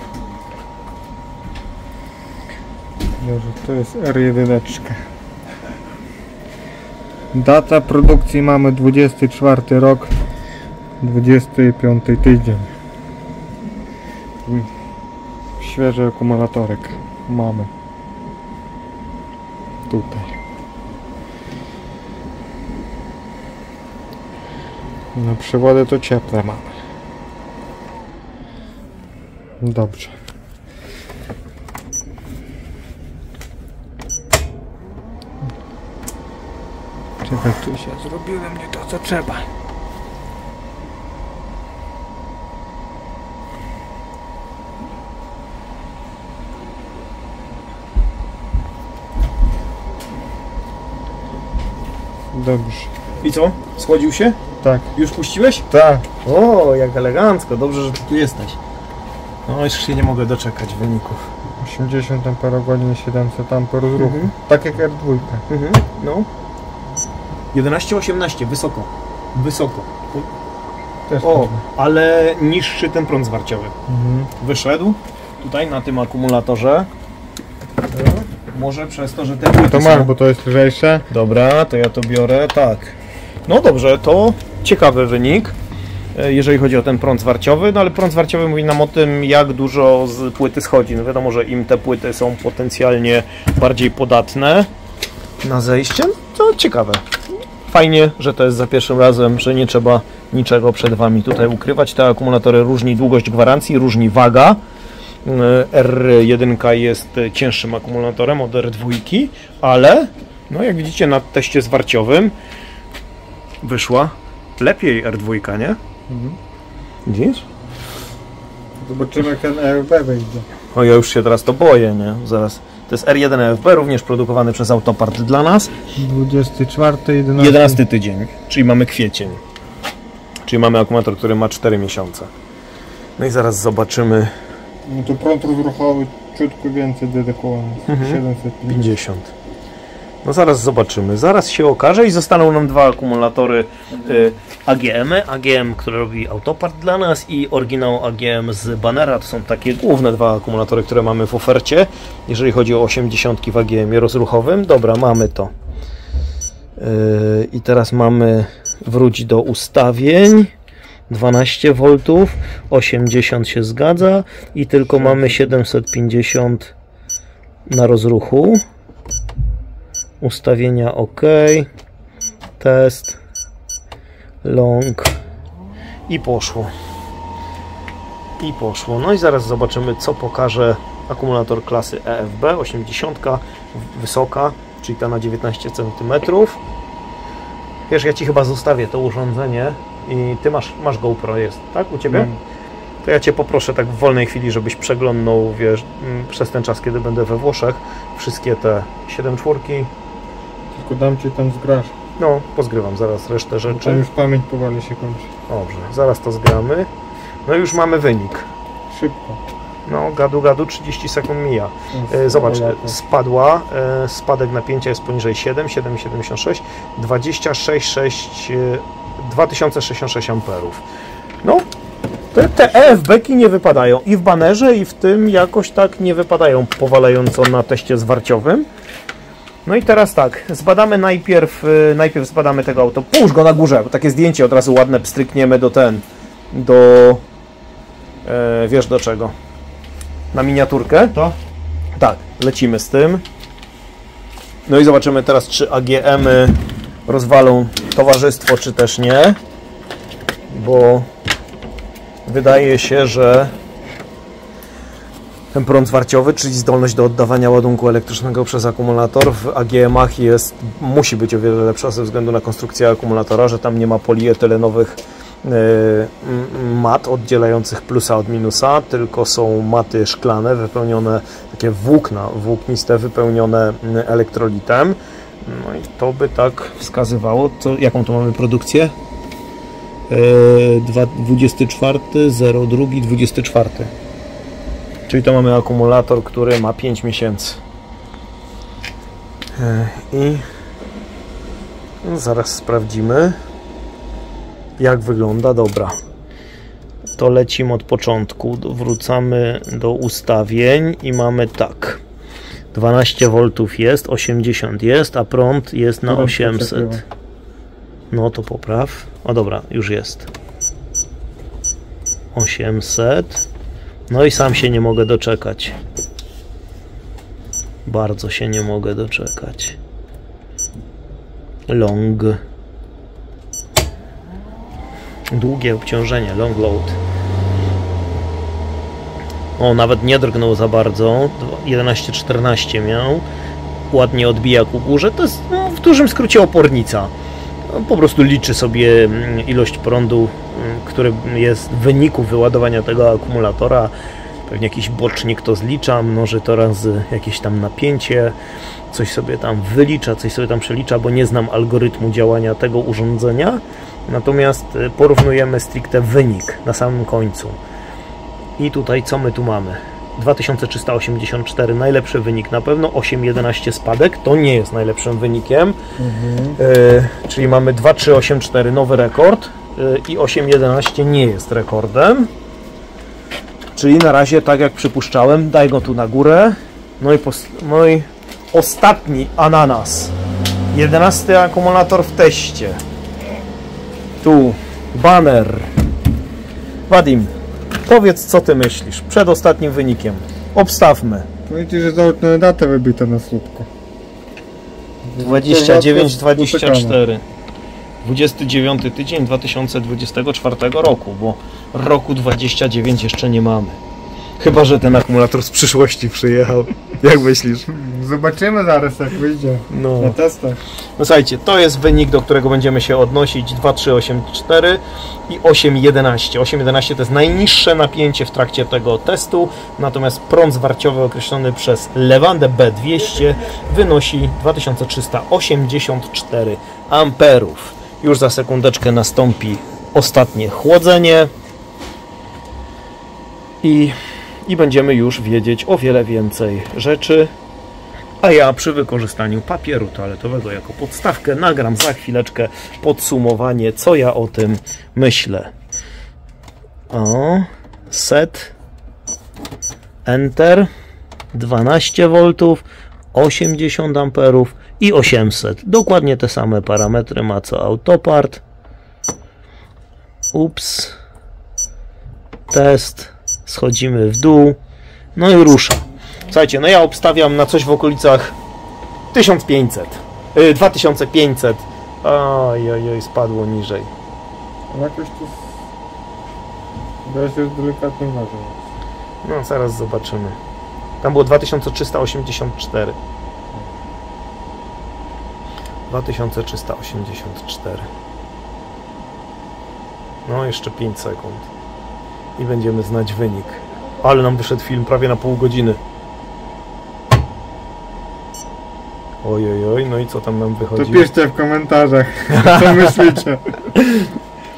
Dobrze, to jest R1. Data produkcji mamy 24 rok, 25 tydzień. Świeży akumulatorek mamy. Tutaj. No przewody to ciepłe mamy. Dobrze. Się zrobiłem nie to co trzeba. Dobrze. I co? Schłodził się? Tak. Już puściłeś? Tak. O, jak elegancko. Dobrze, że ty tu jesteś. No, już się nie mogę doczekać wyników. 80 Ah 700 A ruchu. Mhm. Tak jak R2. Mhm. No. 11-18, wysoko. Wysoko. Też O, ale niższy ten prąd zwarciowy. Mhm. Wyszedł tutaj na tym akumulatorze. Może przez to, że te płyty To masz, bo to jest lżejsze. Dobra, to ja to biorę, tak. No dobrze, to ciekawy wynik, e, jeżeli chodzi o ten prąd zwarciowy, no ale prąd zwarciowy mówi nam o tym, jak dużo z płyty schodzi. No wiadomo, że im te płyty są potencjalnie bardziej podatne na zejście, no to ciekawe. Fajnie, że to jest za pierwszym razem, że nie trzeba niczego przed Wami tutaj ukrywać. Te akumulatory różni długość gwarancji, różni waga. E, R1 jest cięższym akumulatorem od R2, ale no jak widzicie na teście zwarciowym wyszła lepiej R2, nie? Mhm. Widzisz? Zobaczymy jak ten EFB wyjdzie. O ja już się teraz to boję, nie? Zaraz. To jest R1 EFB, również produkowany przez Autopart dla nas. 24, 11. 11 tydzień, czyli mamy kwiecień. Czyli mamy akumulator, który ma 4 miesiące. No i zaraz zobaczymy No to prąd rozruchowy ciutko więcej dedykowany. Mhm. 750. 50. No zaraz zobaczymy. Zaraz się okaże i zostaną nam dwa akumulatory y, AGM, AGM, który robi Autopart dla nas i oryginał AGM z Bannera. To są takie główne dwa akumulatory, które mamy w ofercie, jeżeli chodzi o 80 w AGM rozruchowym. Dobra, mamy to. Y, I teraz mamy wróć do ustawień. 12 V, 80 się zgadza i tylko mamy 750 na rozruchu. Ustawienia OK. Test. Long. I poszło. I poszło. No i zaraz zobaczymy, co pokaże akumulator klasy EFB 80, wysoka, czyli ta na 19 cm. Wiesz, ja Ci chyba zostawię to urządzenie i Ty masz, masz GoPro jest, tak? U Ciebie? Mam. To ja Cię poproszę tak w wolnej chwili, żebyś przeglądnął, wiesz, m, przez ten czas, kiedy będę we Włoszech, wszystkie te 7 czwórki. Dam ci ten zgrasz. No, pozgrywam zaraz resztę To rzeczy. już pamięć powoli się kończy. Dobrze, zaraz to zgramy. No i już mamy wynik. Szybko. No, gadu gadu 30 sekund mija. E, Zobacz, spadła, e, spadek napięcia jest poniżej 7, 7,76, 26,6, e, 2066 amperów. No, te, te EFB-ki nie wypadają i w banerze, i w tym jakoś tak nie wypadają powalająco na teście zwarciowym. No i teraz tak, zbadamy najpierw, e, najpierw zbadamy tego auto, połóż go na górze, bo takie zdjęcie od razu ładne pstrykniemy do ten, do, e, wiesz do czego, na miniaturkę. To? Tak, lecimy z tym. No i zobaczymy teraz, czy AGM-y rozwalą towarzystwo, czy też nie. Bo wydaje się, że ten prąd zwarciowy, czyli zdolność do oddawania ładunku elektrycznego przez akumulator w AGM-ach jest, musi być o wiele lepsza ze względu na konstrukcję akumulatora, że tam nie ma polietylenowych e, mat oddzielających plusa od minusa, tylko są maty szklane wypełnione, takie włókna włókniste wypełnione m, elektrolitem. No i to by tak wskazywało, to, jaką tu mamy produkcję? E, dwa- 24, 02, 24. Czyli to mamy akumulator, który ma 5 miesięcy. E, I no, zaraz sprawdzimy, jak wygląda. Dobra. To lecimy od początku. Wrócamy do ustawień i mamy tak. 12 V jest, 80 jest, a prąd jest na Prąd 800. przekrywa. No to popraw. O dobra, już jest. 800. No i sam się nie mogę doczekać. Bardzo się nie mogę doczekać. Long. Długie obciążenie, long load. O, nawet nie drgnął za bardzo. 11-14 miał. Ładnie odbija ku górze. To jest no, w dużym skrócie opornica. No, po prostu liczy sobie mm, ilość prądu, mm, który jest w wyniku wyładowania tego akumulatora. Pewnie jakiś bocznik to zlicza, mnoży to razy jakieś tam napięcie, coś sobie tam wylicza, coś sobie tam przelicza, bo nie znam algorytmu działania tego urządzenia. Natomiast y, porównujemy stricte wynik na samym końcu. I tutaj co my tu mamy? 2384 najlepszy wynik na pewno, 811 spadek, to nie jest najlepszym wynikiem, e, czyli mamy 2384 nowy rekord e, i 811 nie jest rekordem. Czyli na razie, tak jak przypuszczałem, daj go tu na górę. No i, no i ostatni ananas. 11 akumulator w teście. Tu banner. Wadim, powiedz co ty myślisz przed ostatnim wynikiem. Obstawmy. Ci, że załóżmy datę wybite na słupku. 29-24. 29 tydzień 2024 roku, bo roku 29 jeszcze nie mamy. Chyba, że ten akumulator z przyszłości przyjechał. Jak myślisz? Zobaczymy zaraz jak wyjdzie No. na testach. No słuchajcie, to jest wynik, do którego będziemy się odnosić 2384 i 811. 811 to jest najniższe napięcie w trakcie tego testu, natomiast prąd zwarciowy określony przez Lewandę B200 wynosi 2384 amperów. Już za sekundeczkę nastąpi ostatnie chłodzenie i, i będziemy już wiedzieć o wiele więcej rzeczy. A ja przy wykorzystaniu papieru toaletowego jako podstawkę nagram za chwileczkę podsumowanie, co ja o tym myślę. O, set, enter, 12 V, 80 amperów i 800. Dokładnie te same parametry ma co autopart. Ups. Test. Schodzimy w dół. No i rusza. Słuchajcie, no ja obstawiam na coś w okolicach 1500. Yy, 2500. Oj, oj, oj, spadło niżej. Jakoś tu... Jest delikatnie uważam. No, zaraz zobaczymy. Tam było 2384. 2384. No, jeszcze 5 sekund. I będziemy znać wynik. Ale nam wyszedł film prawie na pół godziny. Oj, oj, no i co tam nam To wychodzi? piszcie w komentarzach, co myślicie.